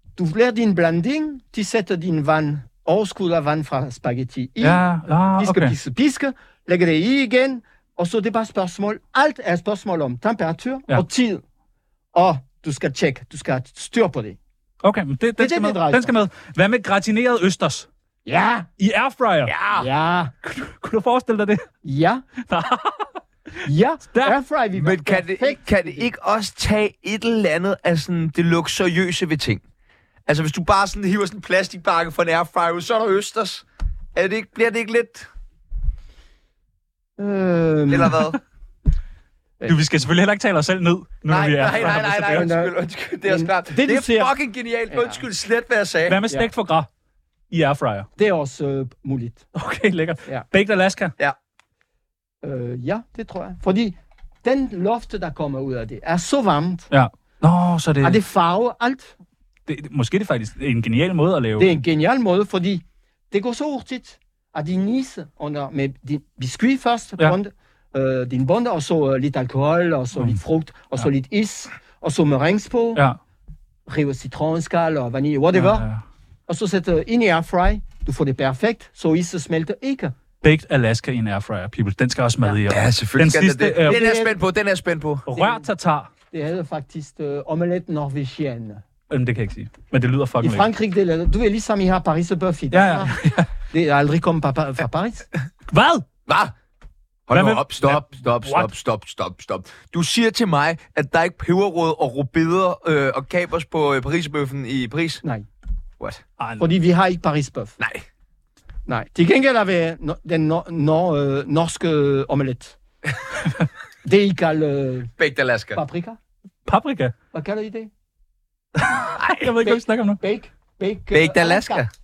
Du laver din blanding, de sætter din vand, overskud af vand fra spaghetti i. Ja, ja, piske, okay. piske, piske, lægger det i igen, og så det er bare spørgsmål. Alt er et spørgsmål om temperatur Ja. ja. og tid. Og du skal tjekke, du skal have styr på det. Okay, men det, den, skal det, det med. drejer sig den skal med. Hvad med gratineret østers? Ja! I airfryer? Ja. Ja! Kunne du forestille dig det? Ja! ja! Airfryer, vi Men kan det, ikke- kan det ikke også tage et eller andet af sådan det luksuriøse ved ting? Altså, hvis du bare sådan hiver sådan en plastikbakke fra en airfryer, ud, så er der østers. Er det ikke, bliver det ikke lidt, Øhm, eller hvad? Du, vi skal selvfølgelig heller ikke tale os selv ned, nu når nej, vi øh, er nej, nej, nej, nej, airfryer. undskyld, undskyld, det er også klart. det, Det, du er siger- fucking genialt, undskyld, slet hvad jeg sagde. Hvad med stegt for gras i airfryer? Det er også øh, muligt. Okay, lækkert. Ja. Baked Alaska? Øh, ja, det tror jeg. Fordi den luft, der kommer ud af det, er så varmt. Ja. Nå, så det, Er det farve, alt. det, det, måske er det faktisk en genial måde at lave. Det er en genial måde, fordi det går så hurtigt, at din is under med din biskuit først, Ja. ja. bonde, øh, din bonde, og så øh, lidt alkohol, og så mm. lidt frugt, og så lidt is, og så meringues på, ja. Ja. rive citronskal og vanilje, whatever. Ja, Ja, ja. ja. Og så sætte ind i airfry, du får det perfekt, så isen smelter ikke. Baked Alaska i en airfryer, people. Den skal også med i. Ja, selvfølgelig Den skal sidste øh, det. er Den er jeg spændt på, den er jeg spændt på. rør tatar. Det hedder faktisk øh, omelet norvégienne. Øhm, det kan jeg ikke sige. Men det lyder I fucking lækkert. Frankrig, det lader, du er ligesom I har Paris Buffy. Ja, ja. Det er aldrig kommet fra, fra Paris. Hvad? Hvad? Hvad Hold nu med- op, stop, stop, stop, What? stop, stop, stop. Du siger til mig, at der er ikke peberrød og rubeder øh, og kapers på øh, Parisbøffen i Paris? Nej, What? Ej, fordi vi har ikke Paris Buff. Nej. Nej, til gengæld er vi no- den nor- nor- øh, norske øh, omelet. det I kalder øh, Baked Alaska. paprika. paprika? Hvad kalder I det? Jeg ved ikke, hvad vi snakker om nu. Bake. Bake, øh, Baked Alaska.